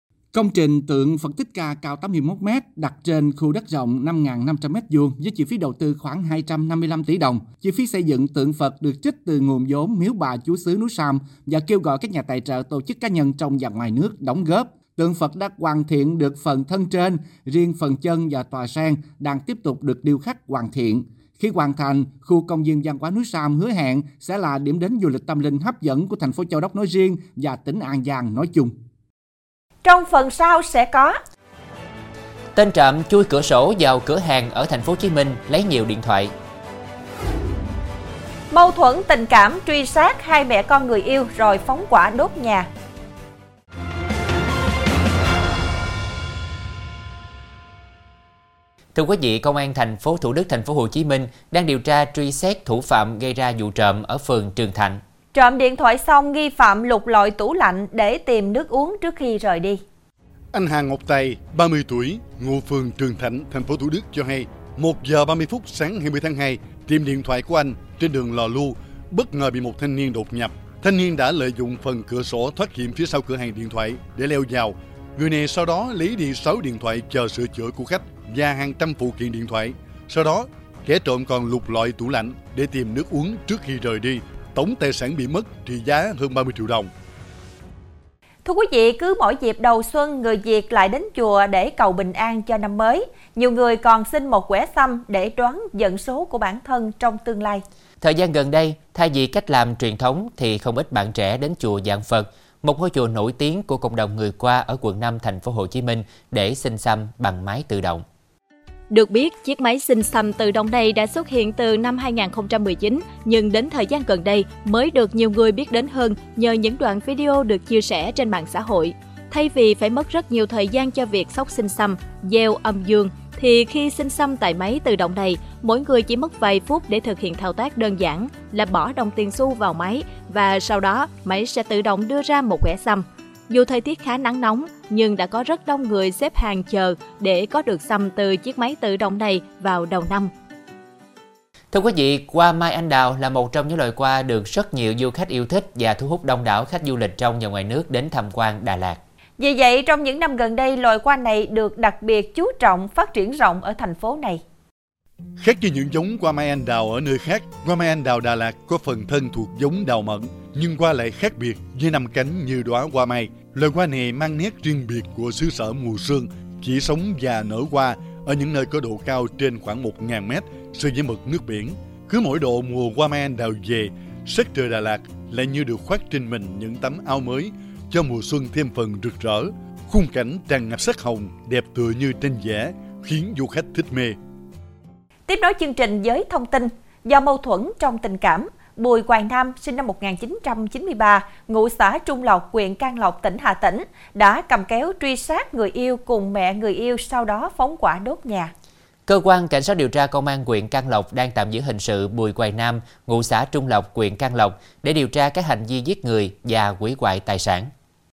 Công trình tượng Phật Tích Ca cao 81 m đặt trên khu đất rộng 5.500 m2 với chi phí đầu tư khoảng 255 tỷ đồng. Chi phí xây dựng tượng Phật được trích từ nguồn vốn miếu bà chúa xứ núi Sam và kêu gọi các nhà tài trợ tổ chức cá nhân trong và ngoài nước đóng góp. Tượng Phật đã hoàn thiện được phần thân trên, riêng phần chân và tòa sen đang tiếp tục được điêu khắc hoàn thiện. Khi hoàn thành, khu công viên văn hóa núi Sam hứa hẹn sẽ là điểm đến du lịch tâm linh hấp dẫn của thành phố Châu Đốc nói riêng và tỉnh An Giang nói chung. Trong phần sau sẽ có Tên trộm chui cửa sổ vào cửa hàng ở thành phố Hồ Chí Minh lấy nhiều điện thoại. Mâu thuẫn tình cảm truy sát hai mẹ con người yêu rồi phóng quả đốt nhà. Thưa quý vị, Công an thành phố Thủ Đức, thành phố Hồ Chí Minh đang điều tra truy xét thủ phạm gây ra vụ trộm ở phường Trường Thạnh. Trộm điện thoại xong, nghi phạm lục lọi tủ lạnh để tìm nước uống trước khi rời đi. Anh Hà Ngọc Tài, 30 tuổi, ngụ phường Trường Thạnh, thành phố Thủ Đức cho hay, 1 giờ 30 phút sáng 20 tháng 2, tìm điện thoại của anh trên đường Lò Lu, bất ngờ bị một thanh niên đột nhập. Thanh niên đã lợi dụng phần cửa sổ thoát hiểm phía sau cửa hàng điện thoại để leo vào. Người này sau đó lấy đi 6 điện thoại chờ sửa chữa của khách và hàng trăm phụ kiện điện thoại. Sau đó, kẻ trộm còn lục lọi tủ lạnh để tìm nước uống trước khi rời đi. Tổng tài sản bị mất trị giá hơn 30 triệu đồng. Thưa quý vị, cứ mỗi dịp đầu xuân, người Việt lại đến chùa để cầu bình an cho năm mới. Nhiều người còn xin một quẻ xăm để đoán vận số của bản thân trong tương lai. Thời gian gần đây, thay vì cách làm truyền thống thì không ít bạn trẻ đến chùa dạng Phật, một ngôi chùa nổi tiếng của cộng đồng người qua ở quận 5 thành phố Hồ Chí Minh để xin xăm bằng máy tự động. Được biết, chiếc máy sinh xăm tự động này đã xuất hiện từ năm 2019, nhưng đến thời gian gần đây mới được nhiều người biết đến hơn nhờ những đoạn video được chia sẻ trên mạng xã hội. Thay vì phải mất rất nhiều thời gian cho việc sóc sinh xăm, gieo âm dương, thì khi sinh xăm tại máy tự động này, mỗi người chỉ mất vài phút để thực hiện thao tác đơn giản là bỏ đồng tiền xu vào máy và sau đó máy sẽ tự động đưa ra một quẻ xăm. Dù thời tiết khá nắng nóng, nhưng đã có rất đông người xếp hàng chờ để có được xăm từ chiếc máy tự động này vào đầu năm. Thưa quý vị, qua mai anh đào là một trong những loại qua được rất nhiều du khách yêu thích và thu hút đông đảo khách du lịch trong và ngoài nước đến tham quan Đà Lạt. Vì vậy, trong những năm gần đây, loài hoa này được đặc biệt chú trọng phát triển rộng ở thành phố này. Khác với những giống hoa mai anh đào ở nơi khác, hoa mai anh đào Đà Lạt có phần thân thuộc giống đào mận, nhưng hoa lại khác biệt với năm cánh như đóa hoa mai. Loài hoa này mang nét riêng biệt của xứ sở mùa sương, chỉ sống và nở hoa ở những nơi có độ cao trên khoảng 1.000 mét so với mực nước biển. Cứ mỗi độ mùa hoa mai anh đào về, sắc trời Đà Lạt lại như được khoác trên mình những tấm áo mới cho mùa xuân thêm phần rực rỡ. Khung cảnh tràn ngập sắc hồng, đẹp tựa như tranh vẽ, khiến du khách thích mê. Tiếp nối chương trình với thông tin, do mâu thuẫn trong tình cảm, Bùi Quang Nam, sinh năm 1993, ngụ xã Trung Lộc, huyện Can Lộc, tỉnh Hà Tĩnh, đã cầm kéo truy sát người yêu cùng mẹ người yêu sau đó phóng quả đốt nhà. Cơ quan Cảnh sát điều tra Công an huyện Can Lộc đang tạm giữ hình sự Bùi Quài Nam, ngụ xã Trung Lộc, huyện Can Lộc để điều tra các hành vi giết người và hủy hoại tài sản.